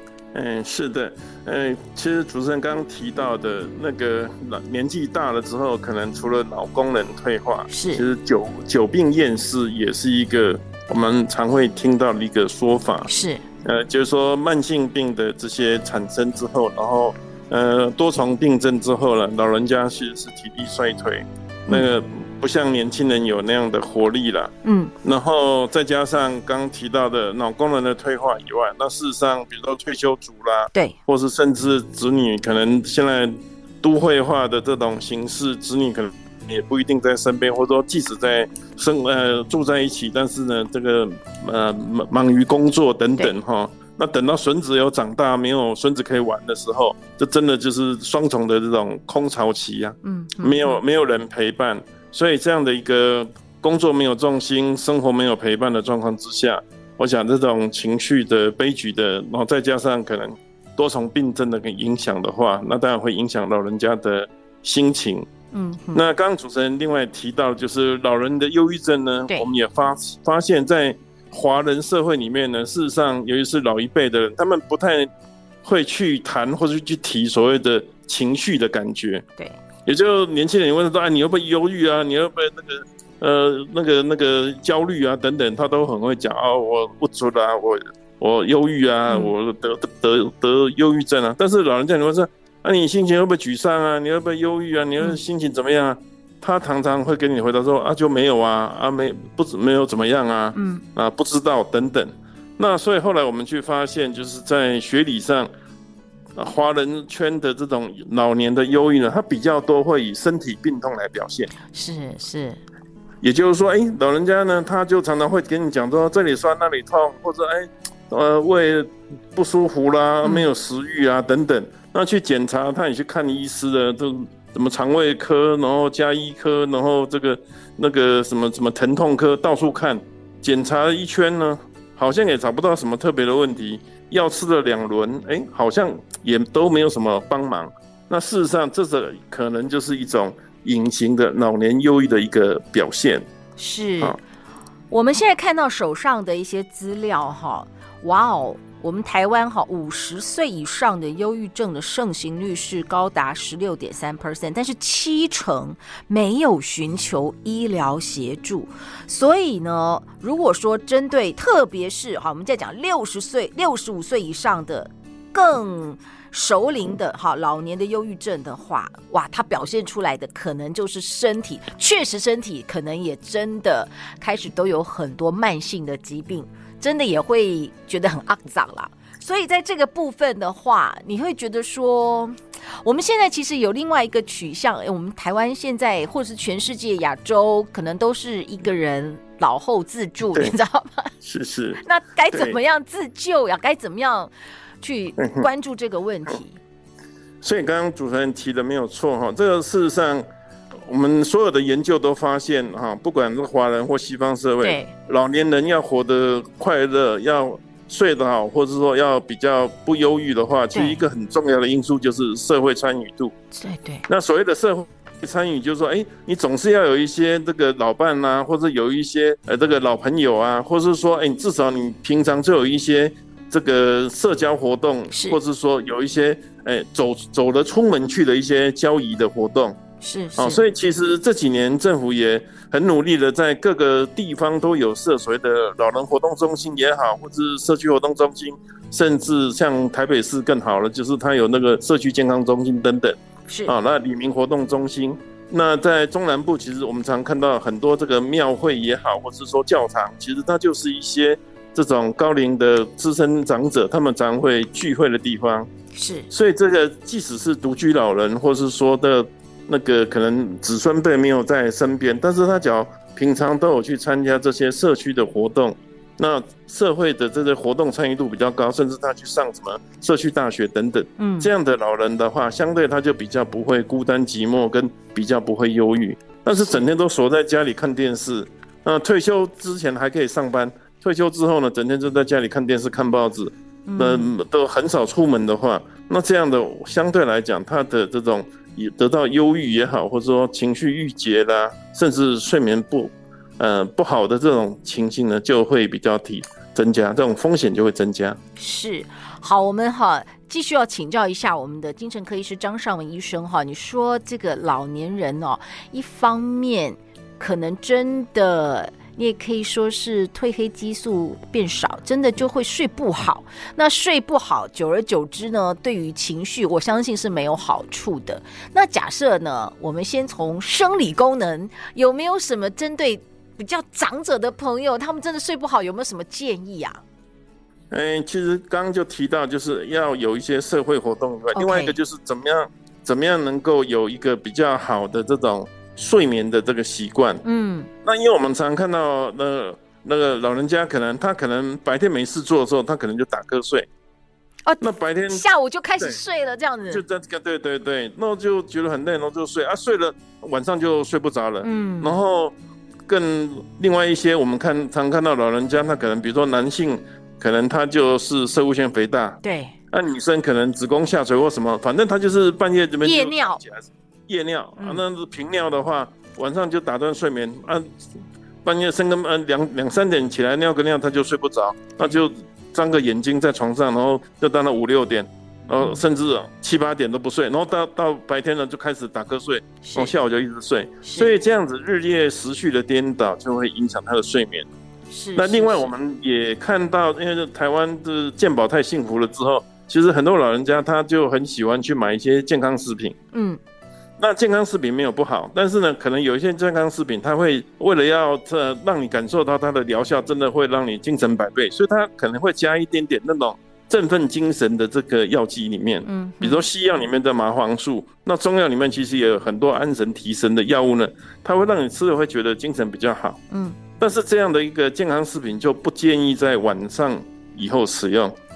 嗯，是的。嗯，其实主持人刚刚提到的那个老年纪大了之后，可能除了脑功能退化，是，其实久久病厌世也是一个。我们常会听到的一个说法是，呃，就是说慢性病的这些产生之后，然后呃多重病症之后了，老人家其实是体力衰退，嗯、那个不像年轻人有那样的活力了，嗯，然后再加上刚刚提到的脑功能的退化以外，那事实上比如说退休族啦，对，或是甚至子女可能现在都会化的这种形式，子女可能。也不一定在身边，或者说即使在生呃住在一起，但是呢，这个呃忙忙于工作等等哈，那等到孙子有长大，没有孙子可以玩的时候，这真的就是双重的这种空巢期啊，嗯，没有没有人陪伴，所以这样的一个工作没有重心，生活没有陪伴的状况之下，我想这种情绪的悲剧的，然后再加上可能多重病症的影响的话，那当然会影响老人家的心情。嗯，那刚刚主持人另外提到，就是老人的忧郁症呢，我们也发发现，在华人社会里面呢，事实上，尤其是老一辈的人，他们不太会去谈或者去提所谓的情绪的感觉。对，也就年轻人问说，哎，你会不会忧郁啊？你会不会那个呃那个那个焦虑啊？等等，他都很会讲啊，我不足啊，我我忧郁啊，嗯、我得得得忧郁症啊。但是老人家你会说。那、啊、你心情会不会沮丧啊？你会不会忧郁啊？你会心情怎么样啊？嗯、他常常会给你回答说啊，就没有啊，啊没不没有怎么样啊，嗯啊不知道等等。那所以后来我们去发现，就是在学理上，啊华人圈的这种老年的忧郁呢，它比较多会以身体病痛来表现。是是，也就是说，哎、欸，老人家呢，他就常常会跟你讲说这里酸那里痛，或者哎、欸、呃胃不舒服啦，没有食欲啊、嗯、等等。那去检查，他也去看医师的，都什么肠胃科，然后加医科，然后这个那个什么什么疼痛科，到处看，检查了一圈呢，好像也找不到什么特别的问题。药吃了两轮，哎，好像也都没有什么帮忙。那事实上，这个可能就是一种隐形的老年忧郁的一个表现。是，我们现在看到手上的一些资料，哈，哇哦。我们台湾哈五十岁以上的忧郁症的盛行率是高达十六点三 percent，但是七成没有寻求医疗协助。所以呢，如果说针对特别是哈，我们在讲六十岁、六十五岁以上的更熟龄的哈老年的忧郁症的话，哇，它表现出来的可能就是身体确实身体可能也真的开始都有很多慢性的疾病。真的也会觉得很肮脏啦。所以在这个部分的话，你会觉得说，我们现在其实有另外一个取向，我们台湾现在或是全世界亚洲，可能都是一个人老后自助，你知道吗？是是。那该怎么样自救呀？该怎么样去关注这个问题？所以刚刚主持人提的没有错哈，这个事实上，我们所有的研究都发现哈，不管是华人或西方社会，老年人要活得快乐，要。睡得好，或者说要比较不忧郁的话，其实一个很重要的因素就是社会参与度。对对。那所谓的社会参与，就是说，哎，你总是要有一些这个老伴啊，或者有一些呃这个老朋友啊，或者是说，哎，你至少你平常就有一些这个社交活动，或者是说有一些哎走走了出门去的一些交谊的活动。是，是。哦，所以其实这几年政府也。很努力的在各个地方都有设所谓的老人活动中心也好，或者是社区活动中心，甚至像台北市更好了，就是它有那个社区健康中心等等。是啊，那里民活动中心，那在中南部其实我们常看到很多这个庙会也好，或者是说教堂，其实它就是一些这种高龄的资深长者，他们常会聚会的地方。是，所以这个即使是独居老人，或是说的。那个可能子孙辈没有在身边，但是他只要平常都有去参加这些社区的活动，那社会的这些活动参与度比较高，甚至他去上什么社区大学等等，嗯，这样的老人的话，相对他就比较不会孤单寂寞，跟比较不会忧郁。但是整天都锁在家里看电视，那退休之前还可以上班，退休之后呢，整天就在家里看电视、看报纸，那都很少出门的话，那这样的相对来讲，他的这种。也得到忧郁也好，或者说情绪郁结啦，甚至睡眠不，呃不好的这种情形呢，就会比较提增加，这种风险就会增加。是，好，我们哈继续要请教一下我们的精神科医师张尚文医生哈，你说这个老年人哦，一方面可能真的。你也可以说是褪黑激素变少，真的就会睡不好。那睡不好，久而久之呢，对于情绪，我相信是没有好处的。那假设呢，我们先从生理功能，有没有什么针对比较长者的朋友，他们真的睡不好，有没有什么建议啊？嗯，其实刚刚就提到，就是要有一些社会活动.另外一个就是怎么样，怎么样能够有一个比较好的这种。睡眠的这个习惯，嗯，那因为我们常常看到那那个老人家，可能他可能白天没事做的时候，他可能就打瞌睡，哦，那白天下午就开始睡了，这样子，就这个，对对对，那就觉得很累，然后就睡啊，睡了晚上就睡不着了，嗯，然后更另外一些，我们看常看到老人家，他可能比如说男性，可能他就是射物腺肥大，对，那女生可能子宫下垂或什么，反正他就是半夜这边夜尿。夜尿啊，那是频尿的话，晚上就打断睡眠啊，半夜深更呃两两三点起来尿个尿，他就睡不着，那就张个眼睛在床上，然后就到了五六点，然后甚至七八点都不睡，然后到到白天呢就开始打瞌睡，然后下午就一直睡，所以这样子日夜时序的颠倒就会影响他的睡眠。是。那另外我们也看到，因为台湾的健保太幸福了之后，其实很多老人家他就很喜欢去买一些健康食品。嗯。那健康食品没有不好，但是呢，可能有一些健康食品，它会为了要这让你感受到它的疗效，真的会让你精神百倍，所以它可能会加一点点那种振奋精神的这个药剂里面。嗯，比如说西药里面的麻黄素，那中药里面其实也有很多安神提神的药物呢，它会让你吃了会觉得精神比较好。嗯，但是这样的一个健康食品就不建议在晚上以后使用，